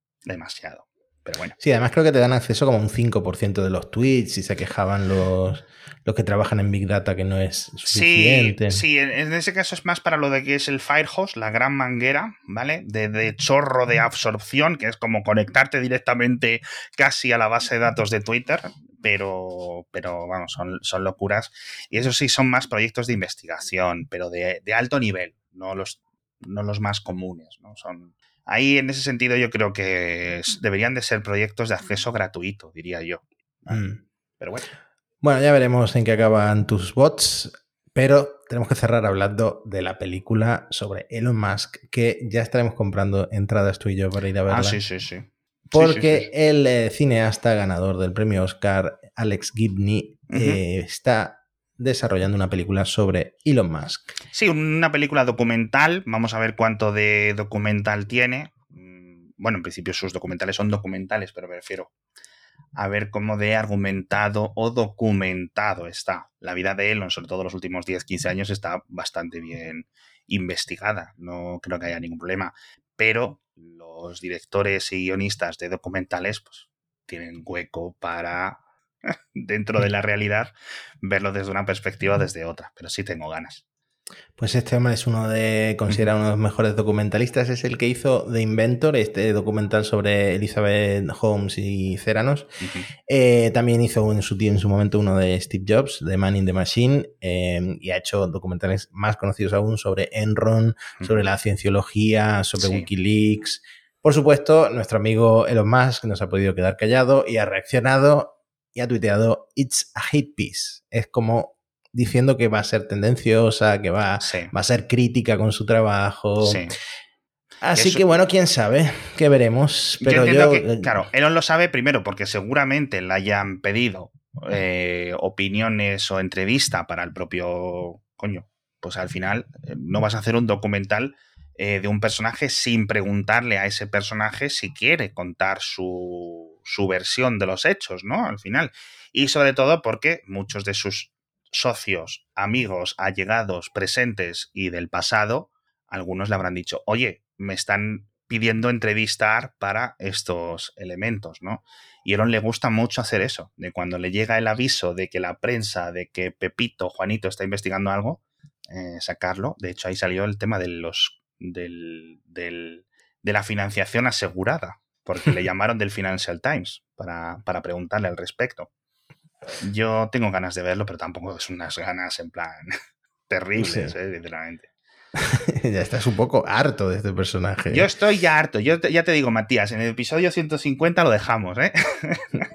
Demasiado. Pero bueno. Sí, además creo que te dan acceso como un 5% de los tweets y se quejaban los, los que trabajan en Big Data que no es suficiente. Sí, sí, en ese caso es más para lo de que es el Firehose, la gran manguera, ¿vale? De, chorro de absorción, que es como conectarte directamente casi a la base de datos de Twitter, pero, pero vamos, son, son locuras. Y eso sí, son más proyectos de investigación, pero de, de alto nivel, no los, no los más comunes, ¿no? Son Ahí, en ese sentido, yo creo que deberían de ser proyectos de acceso gratuito, diría yo. Mm. Pero bueno. Bueno, ya veremos en qué acaban tus bots, pero tenemos que cerrar hablando de la película sobre Elon Musk, que ya estaremos comprando entradas tú y yo para ir a verla. Ah, sí, sí, sí. Porque el eh, cineasta ganador del premio Oscar, Alex Gibney, eh, está desarrollando una película sobre Elon Musk. Sí, una película documental. Vamos a ver cuánto de documental tiene. Mm, bueno, en principio sus documentales son documentales, pero me refiero a ver cómo de argumentado o documentado está. La vida de Elon, sobre todo los últimos 10-15 años, está bastante bien investigada. No creo que haya ningún problema. Pero los directores y guionistas de documentales, pues tienen hueco para dentro de la realidad, verlo desde una perspectiva o desde otra, pero sí tengo ganas. Pues este hombre es uno de, considera uno de los mejores documentalistas, es el que hizo The Inventor, este documental sobre Elizabeth Holmes y Ceranos. Eh, también hizo en su, en su momento uno de Steve Jobs, The Man in the Machine, eh, y ha hecho documentales más conocidos aún sobre Enron, sobre la cienciología, sobre Wikileaks. Por supuesto, nuestro amigo Elon Musk nos ha podido quedar callado y ha reaccionado y ha tuiteado It's a hate piece. Es como diciendo que va a ser tendenciosa, que va, va a ser crítica con su trabajo. Así que bueno, quién sabe, que veremos. Pero yo, que, claro, Elon lo sabe primero porque seguramente le hayan pedido eh, opiniones o entrevista para el propio coño. Pues al final eh, no vas a hacer un documental eh, de un personaje sin preguntarle a ese personaje si quiere contar su, su versión de los hechos, ¿no? Al final. Y sobre todo porque muchos de sus socios, amigos, allegados, presentes y del pasado, algunos le habrán dicho, oye, me están pidiendo entrevistar para estos elementos, ¿no? Y Aaron le gusta mucho hacer eso, de cuando le llega el aviso de que la prensa, de que Pepito, Juanito está investigando algo, eh, sacarlo. De hecho, ahí salió el tema de los del, de la financiación asegurada, porque le llamaron del Financial Times para, preguntarle al respecto. Yo tengo ganas de verlo, pero tampoco es unas ganas en plan terribles, eh, literalmente. ya estás un poco harto de este personaje. Yo estoy ya harto. Yo te, ya te digo, Matías, en el episodio 150 lo dejamos, ¿eh?